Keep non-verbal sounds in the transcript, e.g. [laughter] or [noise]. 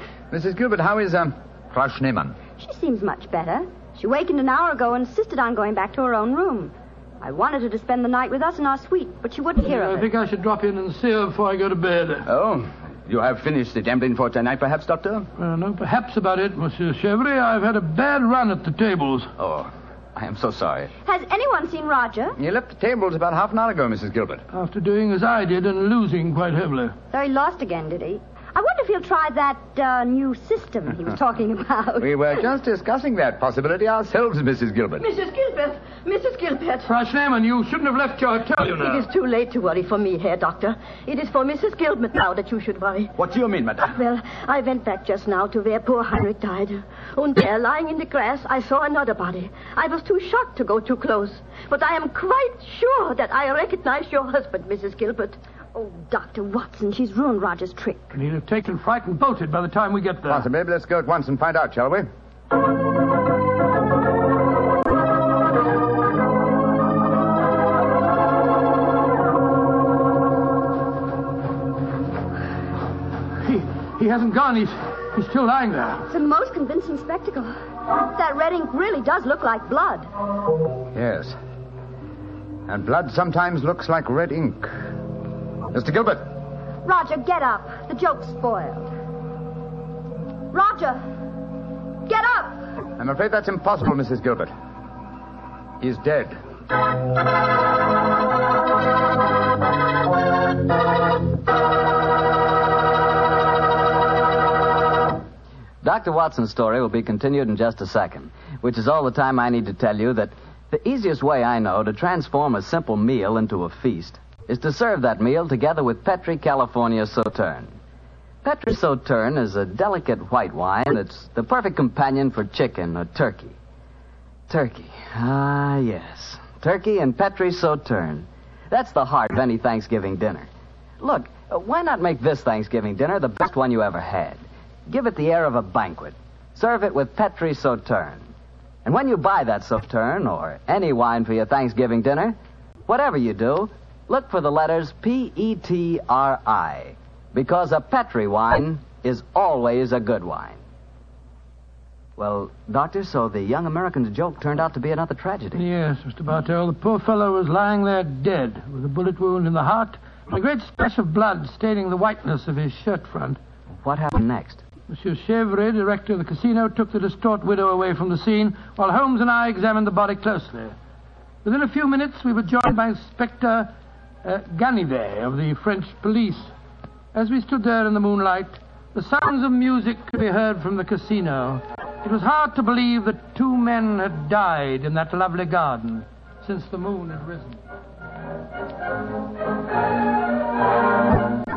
Mrs. Gilbert, how is um, Frau Schneemann? She seems much better. She wakened an hour ago and insisted on going back to her own room. I wanted her to spend the night with us in our suite, but she wouldn't hear I of it. think I should drop in and see her before I go to bed. Oh, you have finished the gambling for tonight, perhaps, Doctor? Well, no, perhaps about it, Monsieur Chevrier. I've had a bad run at the tables. Oh, I am so sorry. Has anyone seen Roger? You left the tables about half an hour ago, Mrs. Gilbert. After doing as I did and losing quite heavily. So he lost again, did he? I wonder if he'll try that uh, new [laughs] system he was talking about. We were just discussing that possibility ourselves, Mrs. Gilbert. Mrs. Gilbert, Mrs. Gilbert. Frau Schneemann, you shouldn't have left your hotel, you It is too late to worry for me, Herr Doctor. It is for Mrs. Gilbert now that you should worry. What do you mean, madame? Well, I went back just now to where poor Heinrich died. And [coughs] there, lying in the grass, I saw another body. I was too shocked to go too close. But I am quite sure that I recognize your husband, Mrs. Gilbert. Oh, Dr. Watson, she's ruined Roger's trick. And he'll have taken fright and bolted by the time we get there. Possibly. but Let's go at once and find out, shall we? He, he hasn't gone. He's, he's still lying there. It's a most convincing spectacle. That red ink really does look like blood. Yes. And blood sometimes looks like red ink. Mr. Gilbert, Roger, get up. The joke's spoiled. Roger, get up. I'm afraid that's impossible, Mrs. Gilbert. He's dead. Dr. Watson's story will be continued in just a second, which is all the time I need to tell you that the easiest way I know to transform a simple meal into a feast is to serve that meal together with Petri California Sauterne. Petri Sauterne is a delicate white wine that's the perfect companion for chicken or turkey. Turkey. Ah, yes. Turkey and Petri Sauterne. That's the heart of any Thanksgiving dinner. Look, uh, why not make this Thanksgiving dinner the best one you ever had? Give it the air of a banquet. Serve it with Petri Sauterne. And when you buy that Sauterne or any wine for your Thanksgiving dinner, whatever you do, look for the letters P E T R I because a Petri wine is always a good wine. Well, Doctor, so the young American's joke turned out to be another tragedy. Yes, Mr. Bartell. The poor fellow was lying there dead, with a bullet wound in the heart and a great splash of blood staining the whiteness of his shirt front. What happened next? Monsieur Chevrier, director of the casino, took the distraught widow away from the scene while Holmes and I examined the body closely. Within a few minutes, we were joined by Inspector uh, Ganivet of the French police. As we stood there in the moonlight, the sounds of music could be heard from the casino. It was hard to believe that two men had died in that lovely garden since the moon had risen.